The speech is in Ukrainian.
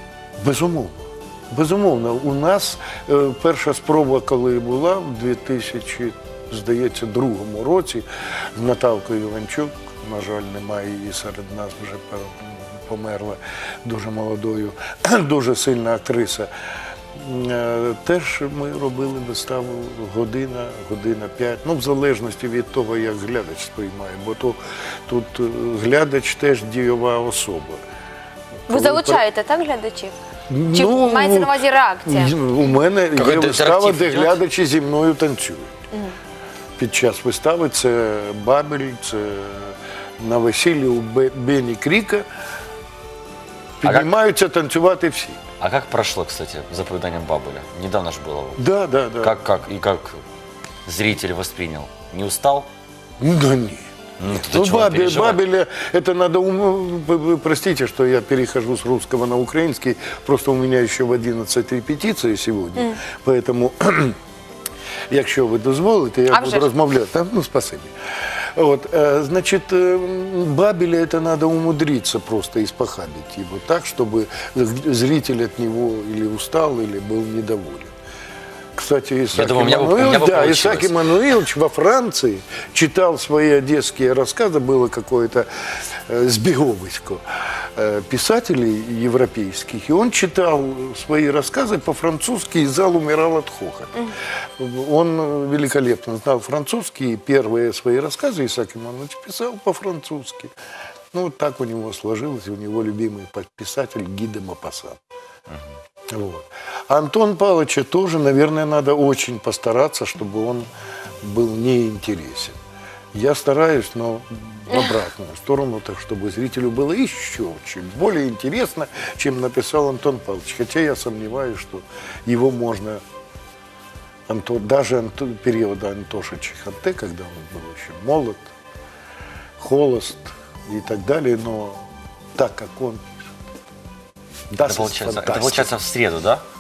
Безумовно. Безумовно, у нас е, перша спроба, коли була в 2000, здається, другому році з Наталкою Іванчук. На жаль, немає її серед нас, вже пер- померла дуже молодою, дуже сильна актриса. Е, Теж ми робили виставу година, година п'ять, ну в залежності від того, як глядач сприймає, бо то, тут е, глядач теж дієва особа. Ви залучаєте так глядачів? Чи Ну, мається на увазі реакція? У мене є вистава, де глядачі зі мною танцюють. Під час вистави це Бабель, це на весіллі у Бені Кріка. А Поднимаются танцевать и все. А как прошло, кстати, за повиданием Бабуля? Недавно же было. Да, да, да. Как, как и как зритель воспринял? Не устал? Ну, да нет. Ну, ну бабе, бабеля, это надо, ум... простите, что я перехожу с русского на украинский, просто у меня еще в 11 репетиции сегодня, mm. поэтому, якщо вы дозволите, я а буду размовлять. ну, спасибо. Вот, э, значит, э, Бабеля это надо умудриться просто испохабить его так, чтобы зритель от него или устал, или был недоволен. Кстати, Исаак, думаю, у меня бы- у Эммануилович- меня бы да. Исаак Эммануилович во Франции читал свои одесские рассказы, было какое-то э, сбеговисько э, писателей европейских, и он читал свои рассказы по-французски, и зал умирал от хохота. Он великолепно знал французский, и первые свои рассказы Исаак Иванович писал по-французски. Ну, вот так у него сложилось, у него любимый писатель Гиде Мапасан. Вот. Антон Павловича тоже, наверное, надо очень постараться, чтобы он был неинтересен. Я стараюсь, но в обратную сторону, так чтобы зрителю было еще чуть более интересно, чем написал Антон Павлович. Хотя я сомневаюсь, что его можно Антон, даже Антон, периода Антоша Чехоте, когда он был еще молод, холост и так далее, но так как он пишет. Это получается, это получается в среду, да?